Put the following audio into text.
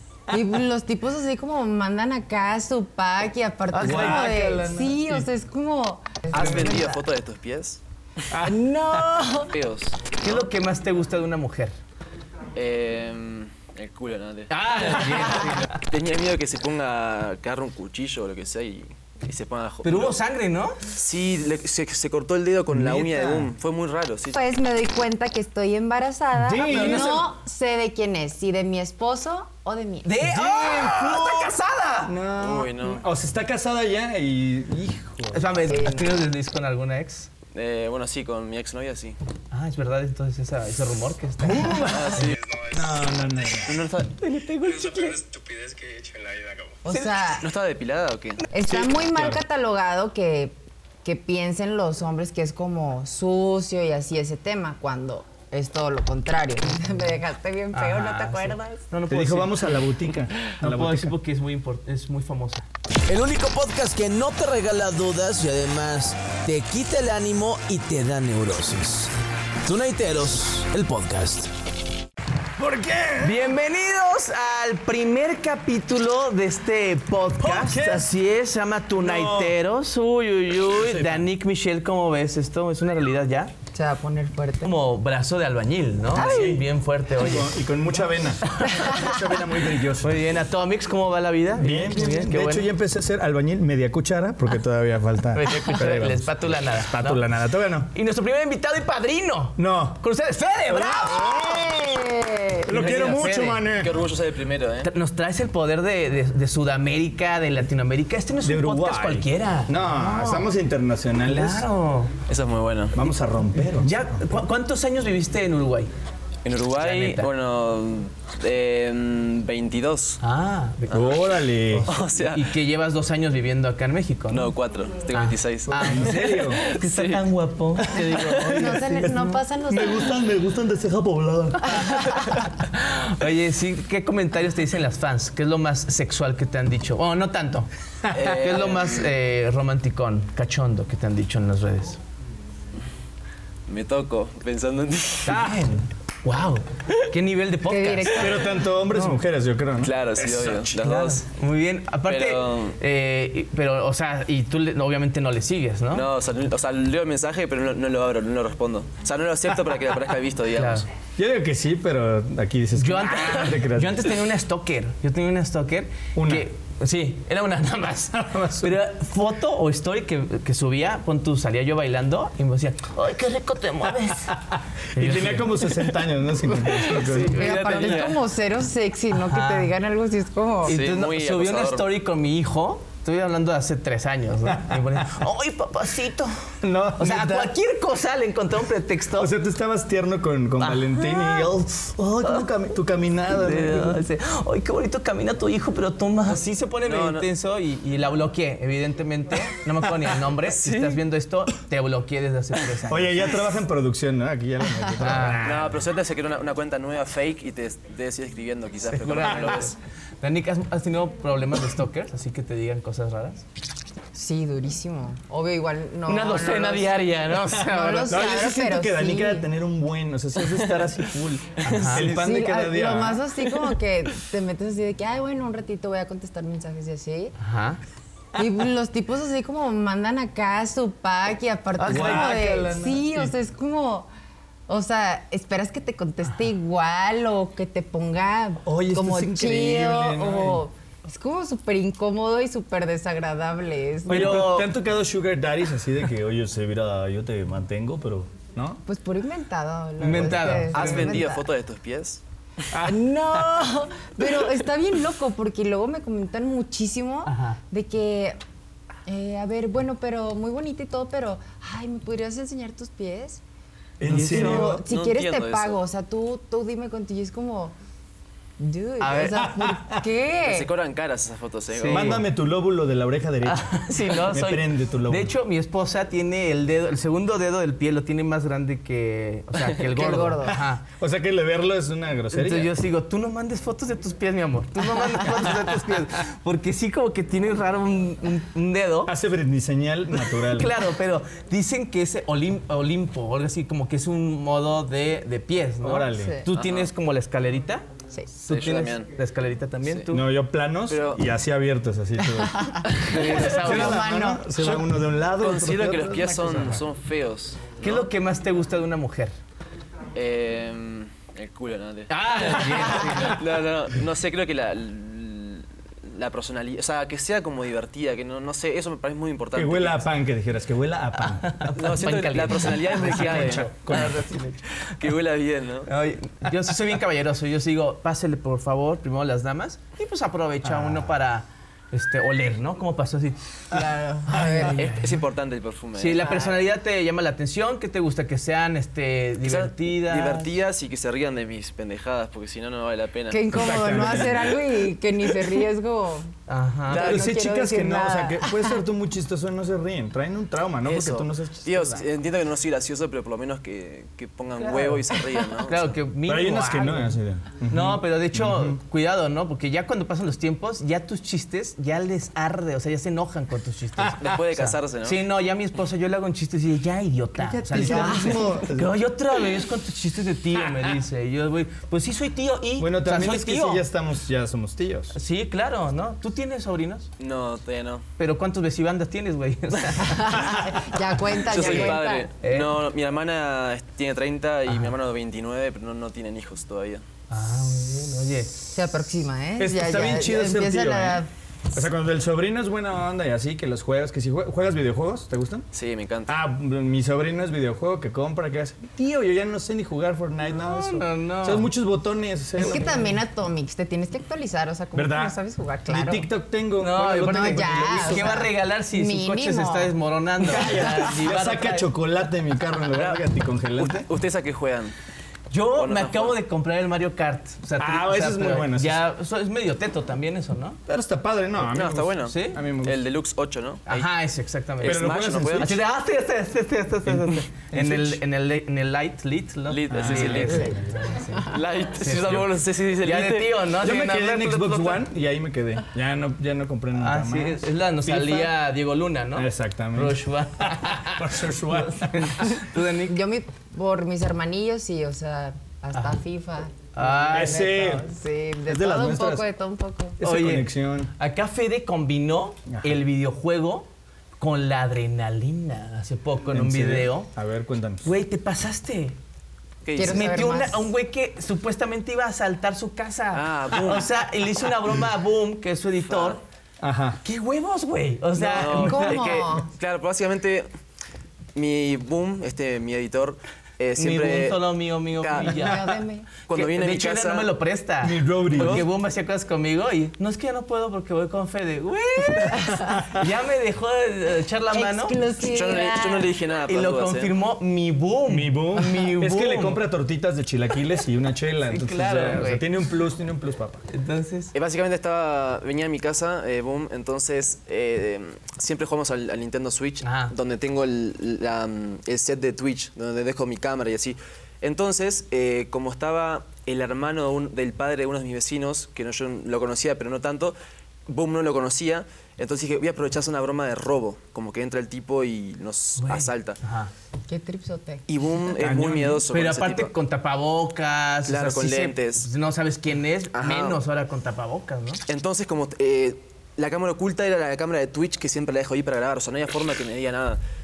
Y los tipos así como mandan acá su pack y aparte es Guau. como de... Guácala, no. Sí, o sea, es como... ¿Has vendido fotos de tus pies? Ah. ¡No! Feos. ¿Qué es lo que más te gusta de una mujer? Eh, el culo, ¿no? De- Ah, Tenía miedo que se ponga, que agarre un cuchillo o lo que sea y, y se ponga... a jo- Pero hubo sangre, ¿no? Sí, le- se, se cortó el dedo con la uña de Neta. boom. Fue muy raro, sí. Pues me doy cuenta que estoy embarazada. Sí, y pero no no, es sé de quién es, si de mi esposo o de mí. ¡De! ¡Ah! ¡Está casada! Uy, no. O sea, está casada ya y. Hijo. Espérame, ¿has tenido desliz con alguna ex? Eh, bueno, sí, con mi exnovia sí. Ah, es verdad, entonces esa- ese rumor que está. No, no, no. ¿No, no estaba, estupidez que he hecho en la vida, como. O sea, ¿No estaba depilada o qué? está muy mal catalogado que, que piensen los hombres que es como sucio y así ese tema, cuando es todo lo contrario. me dejaste bien feo, ¿no te acuerdas? No, no Ah, Te puedo dijo, decir. vamos a la botica. A No la puedo botica. decir porque es muy, import- es muy famosa. El único podcast que no te regala dudas y además te quita el ánimo y te da neurosis. Tunaiteros, el podcast. Bienvenidos al primer capítulo de este podcast. Podcast. Así es, se llama Tunaiteros. Uy, uy, uy. Danick Michelle, ¿cómo ves esto? ¿Es una realidad ya? Se va a poner fuerte. Como brazo de albañil, ¿no? Sí, Bien fuerte, oye. Y con mucha vena. mucha vena muy brillosa. Muy bien, Atomix, ¿cómo va la vida? Bien, bien, bien. qué De bueno. hecho, ya empecé a hacer albañil media cuchara porque todavía falta. Pero ya escuché, Pero ahí la vamos. espátula nada. Espátula ¿no? nada, todavía no. Y nuestro primer invitado y padrino. No. Con ustedes, Fede, bravo. ¡Eh! Lo quiero mucho, Fede. mané. Qué orgullo ser el primero, ¿eh? Tra- Nos traes el poder de, de- de Sudamérica, de Latinoamérica. Este no es De un Uruguay. podcast cualquiera. No, estamos internacionales. Claro. Eso es muy bueno. Vamos a romper. Ya, ¿cu- ¿Cuántos años viviste en Uruguay? En La Uruguay, neta. bueno, eh, 22. Ah. Órale. O sea, Y que llevas dos años viviendo acá en México, ¿no? no, 4. Tengo 26. Ah, ¿En serio? que está tan guapo. Te digo, oye, No, se le- no pasan los años. me gustan de ceja poblada. Oye, sí, ¿qué comentarios te dicen las fans? ¿Qué es lo más sexual que te han dicho? Bueno, no tanto. ¿Qué es lo más eh, romanticón, cachondo que te han dicho en las redes? Me toco pensando en ti. Ah. ¡Wow! ¡Qué nivel de Qué podcast! directo. Pero tanto hombres y mujeres, yo creo, ¿no? Claro, sí, obvio. Las dos. Muy bien. Aparte, Pero- eh, y- pero, o sea, y tú le- obviamente no le sigues, ¿no? No, o sea, o sea, leo el mensaje, pero no, no lo abro, no lo respondo. O sea, no lo acepto para que aparezca visto, digamos. Claro. Yo digo que sí, pero aquí dices que Yo no. antes, Ah, No te creas. yo antes tenía una stalker. Yo tenía una stalker. Una. Que, sí, era una nada más. más Pero era foto o story que, que subía, pon tú, salía yo bailando y me decía, ¡ay, qué rico te mueves! Y tenía como 60 años, ¿no? 55. Y aparte es como cero sexy, ¿no? Que te digan algo así, es como... Y Sí, entonces, no, muy subí una acosador. story con mi hijo. Estoy hablando de hace tres años, ¿no? Y me ponía, ¡ay, papacito! No, O sea, a neta. cualquier cosa le encontré un pretexto. O sea, tú estabas tierno con, con Valentín y él. Oh, cómo cami- tu caminada! ¿no? Dice, Ay, qué bonito camina tu hijo, pero toma. Así se pone medio no. intenso y, y la bloqueé, evidentemente. No me acuerdo ni el nombre. Si estás viendo esto, te bloqueé desde hace tres años. Oye, ya trabaja en producción, ¿no? Aquí ya lo metí. Ah, No, pero suerte se creó una, una cuenta nueva fake y te, te sigue escribiendo quizás, pero cuando no lo ves. Danik, ¿has, has tenido problemas de stalkers? Así que te digan cosas raras. Sí, durísimo. Obvio, igual no. Una docena no los- diaria, ¿no? O sea, No los- No, yo Claro, sí siento pero que Danica sí. debe tener un buen, o sea, sí es de estar así full. El pan Sí, de cada a- día. Lo más así como que te metes así de que, ay, bueno, un ratito voy a contestar mensajes y así. Ajá. Y los tipos así como mandan acá su pack y aparte es como Ah, de... Guácala, no. Sí, o sea, es como... O sea, esperas que te conteste igual o que te ponga Oye, esto como es increíble, chido ¿no? o... Es como súper incómodo y súper desagradable. Es- Oye, Pero- pero ¿te han tocado sugar daddies así de que, oye, se mira, yo te mantengo, pero, ¿no? pues por inventado. la Inventado. verdad es que ¿Has es vendido inventado. fotos de tus pies? No, pero está bien loco porque luego me comentan muchísimo Ajá. de que, eh, a ver, bueno, pero muy bonito y todo, pero, ay, ¿me podrías enseñar tus pies? ¿En Pero si no quieres te entiendo eso. pago, o sea, tú, tú dime contigo, es como, dude, A o ver. sea, ¿por Se qué? cobran caras esas fotos, eh. Sí. güey. Mándame tu lóbulo de la oreja derecha. Ah. Sí, no, Me soy- prende tu lóbulo. De hecho, mi esposa tiene el dedo, el segundo dedo del pie lo tiene más grande que, o sea, que el Que gordo. el gordo. Ajá. o sea que le verlo es una grosería. Entonces yo sigo, tú no mandes fotos de tus pies, mi amor. Tú no mandes fotos de tus pies. Porque sí como que tiene raro un, un- un dedo. Hace Britney señal natural. Claro, pero dicen que es Olim- Olimpo, o algo así, como que es un modo de, de pies, ¿no? Órale. Sí. Tú tienes como la escalerita. Sí. Tú Sí, yo tienes también. la escalerita también. Sí. Tú. No, yo planos Pero- y así abiertos, así todo. Dinosaurio. Cierra la mano, se va uno de un lado. otro de Considero que otro, los pies una son, cosa. son feos. ¿Qué es lo que más te gusta de una mujer? Eh, el culo, ¿no? De- Ah, No, no, no, no sé, creo que la, la personalidad, o sea, que sea como divertida, que no, no sé, eso me parece muy importante. Que huela a pan, que dijeras, que huela a pan. No, siento que la personalidad es muy clave. que huela bien, ¿no? Ay, yo sí soy bien caballeroso. Yo sigo, pásele por favor, primero las damas. Y pues aprovecha Ah. uno para este, oler, ¿no? Como pasó así. Ah, Claro. A ver. Es, es importante el perfume. Si ¿eh? la personalidad te llama la atención, ¿qué te gusta? Que sean este, Que sean divertidas. Divertidas y que se rían de mis pendejadas, porque si no, no vale la pena. Qué incómodo no hacer algo y que ni se ríe, es como... Ajá. Claro, Pero no sí, quiero chicas que decir no, o nada. sea, que puede ser tú muy chistoso y no se ríen. Traen un trauma, ¿no? Eso. Porque tú no seas Digo, chistoso. eh, entiendo que no soy gracioso, pero por lo menos que, que pongan huevo y se rían, ¿no? Claro, que Pero hay mínimo unas que no, algo. así de- No, pero de hecho, cuidado, ¿no? Porque ya cuando pasan los tiempos, ya tus chistes ya les arde, o sea, ya se enojan con tus chistes. Después de O sea, casarse, ¿no? Sí, no, ya mi esposa, yo le hago un chiste y dice, ya idiota. O sea, Cállate, ya, ya. que hoy otra vez con tus chistes de tío, me dice. Y yo voy, pues sí soy tío y. Bueno, o sea, también soy es que sí, tío. ya estamos, ya somos tíos. Sí, claro, ¿no? ¿Tú tienes sobrinos? No, todavía no. Pero ¿cuántos vecibandas tienes, güey? O sea, ya cuenta, Yo ya soy cuenta. padre. ¿Eh? No, no, mi hermana es- tiene 30 y mi hermano 29, pero no, no tienen hijos todavía. ah, muy bien, oye. Se aproxima, ¿eh? Es- Ya- está ya- bien ya chido ser empieza tío, la ¿eh? edad. O sea, cuando el sobrino es buena onda y así, que los juegas, que si jue- juegas videojuegos, ¿te gustan? Sí, me encanta. Ah, mi sobrino es videojuego que compra, que hace. Tío, yo ya no sé ni jugar Fortnite, nada de eso. No, no. O sea, muchos botones. ¿eh? o sea, Es la- que también Atomics, te tienes que actualizar, o sea, como ¿Verdad? no sabes jugar, Ni claro. TikTok tengo. No, Bueno, y lo aparte, no, tengo. ya, ¿Qué o va a sea, regalar si su coche se mínimo. está desmoronando? O sea, ni va Ya a saca traer. chocolate en mi carro en lugar de anticongelante. Usted- ¿Ustedes a qué juegan? Yo Bueno, me no, acabo fue- de comprar el Mario Kart. O sea, Ah, o sea, ese es muy pero bueno, ese Ya, eso es medio teto también eso, ¿no? Pero está padre, no. No, A mí me está gusta. bueno. ¿Sí? A mí me gusta. El Deluxe 8, ¿no? Ahí. Ajá, ese, exactamente. Pero lo Smash, juegas no en puedo. Así de, ah, sí, este, este, este, este, este, este. En el, en el, en el light, lit, ¿no? Lit, Ah, sí, sí, lit. sí. Light. Sí, yo tampoco yo- no sé si dice Ya de Lite. tío, ¿no? Yo Sí, me no, quedé en no, no, Xbox no, no. One y ahí me quedé. Ya no, ya no compré nunca Ah, más. sí, es es la nostalgia Diego Luna, ¿no? Exactamente. Rush One. Rush One. ¿Tú, Dani? Yo mi, por mis hermanillos, sí, o sea, hasta FIFA. Ah, Ese. Sí, de Es de las todo un nuestras. poco, de todo un poco. Esa Oye, conexión. Acá Fede combinó Ajá. el videojuego con la adrenalina hace poco en un serio? Ah. video. A ver, cuéntanos. Güey, te pasaste. ¿Qué Quiero dice? saber Metió una- más. a un güey que supuestamente iba a asaltar su casa. Ah, Boom. O sea, y le hizo una broma a Boom, que es su editor. Ajá. ¡Qué huevos, güey! O sea, No, ¿Cómo? es que, claro, básicamente mi boom, este, mi editor, eh, mi siempre. Boom solo mío, mío, Ca- mío. ya. Mío, deme. Cuando Que, viene a de mi hecho, él casa- no me lo presta. Mi roadie. Porque Boom hacía cosas conmigo y no es que ya no puedo porque voy con Fede. Güey, ya me dejó eh, echar la mano. Exclusiva. Yo no, le, yo no le dije nada. Y por las lo dudas, ¿eh? confirmó mi boom. Mi boom. Mi Es que le boom. compra tortitas de chilaquiles y una chela. Sí, entonces claro, ya, o sea, güey. tiene un plus, tiene un plus, papá. Entonces. Eh, básicamente estaba, venía a mi casa, eh, boom, entonces eh, siempre jugamos al, al Nintendo Switch, Ajá. donde tengo el, la, mm, el set de Twitch, donde dejo mi cámara y así. Entonces, eh, como estaba el hermano de un- del padre de uno de mis vecinos, que no, yo lo conocía, pero no tanto, boom, no lo conocía, entonces dije, voy a aprovechar hacer una broma de robo, como que entra el tipo y nos güey. asalta. Ajá. Qué tripsote. Y boom, es muy miedoso. Pero con ese aparte tipo. con tapabocas. Claro, con se- lentes. pues, no sabes quién es, Ajá. menos ahora con tapabocas, ¿no? Entonces, como eh, la cámara oculta era la cámara de Twitch que siempre la dejo ahí para grabar, o sea, no había forma que me diga nada.